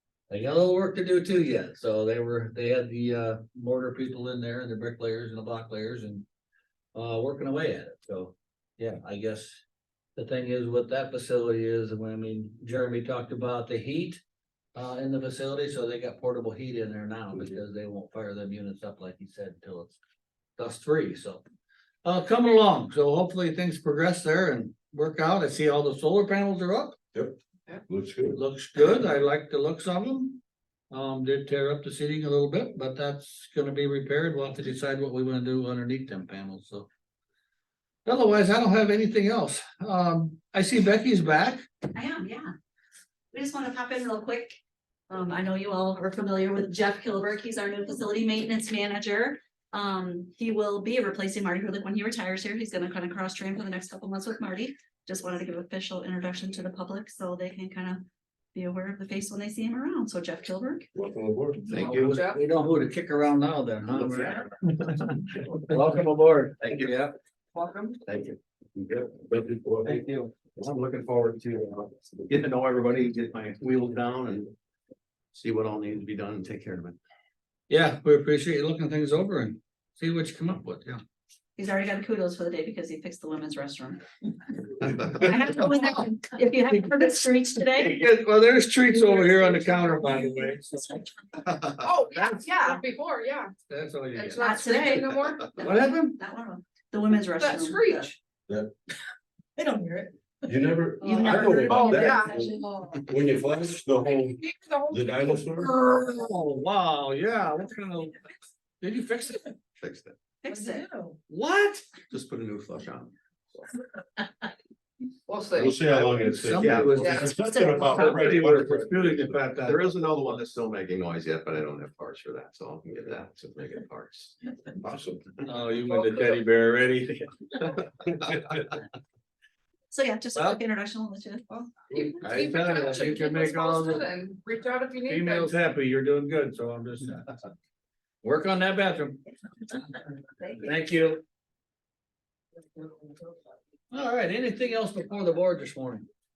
They got a little work to do too yet, so they were, they had the uh mortar people in there and the bricklayers and the blocklayers and. Uh, working away at it, so, yeah, I guess. The thing is what that facility is, and when I mean, Jeremy talked about the heat. Uh, in the facility, so they got portable heat in there now because they won't fire them units up like he said until it's dust free, so. Uh, coming along, so hopefully things progress there and work out. I see all the solar panels are up. Looks good. Looks good. I like the looks of them. Um, did tear up the seating a little bit, but that's gonna be repaired. We'll have to decide what we wanna do underneath them panels, so. Otherwise, I don't have anything else. Um, I see Becky's back. I am, yeah. We just want to pop in real quick. Um, I know you all are familiar with Jeff Kilberg. He's our new facility maintenance manager. Um, he will be replacing Marty Hurlick when he retires here. He's gonna kind of cross train for the next couple months with Marty. Just wanted to give official introduction to the public so they can kind of be aware of the face when they see him around. So Jeff Kilberg. Welcome aboard. Thank you. We know who to kick around now then, huh? Welcome aboard. Thank you. Yeah. Welcome. Thank you. Thank you for- Thank you. I'm looking forward to uh, getting to know everybody, get my wheels down and see what all needs to be done and take care of it. Yeah, we appreciate you looking things over and see what you come up with, yeah. He's already got kudos for the day because he fixed the women's restroom. I have to win that- If you haven't heard the screech today. Well, there's treats over here on the counter, by the way. so Oh, that's, yeah, Yeah. before, yeah, That's all you it's get. not Not today. screeching no more, What happened? That one, the women's restroom. that screech. They don't hear it. You never, You've I never know heard of about it? that. Oh, When you flash the whole, The whole- the dinosaur, Oh, wow, yeah, what kind of, did you fix it? Fix that. Fix it. What? Just put a new flush on. We'll see. we'll see how long it takes. Somebody was, Yeah. It's something about somebody was disputing the right- fact that. There is another one that's still making noise yet, but I don't have parts for that, so I can get that to make it parts. Awesome. Oh, you went to teddy bear already. So yeah, just a Well- quick introduction, I'll let you. well, Keep- I keep in tell you, touch you and can keep make us all the posted and Reach out if you need. Females things. happy, you're doing good, so I'm just. uh, Work on that bathroom. thank you. Thank you. All right, anything else before the board this morning?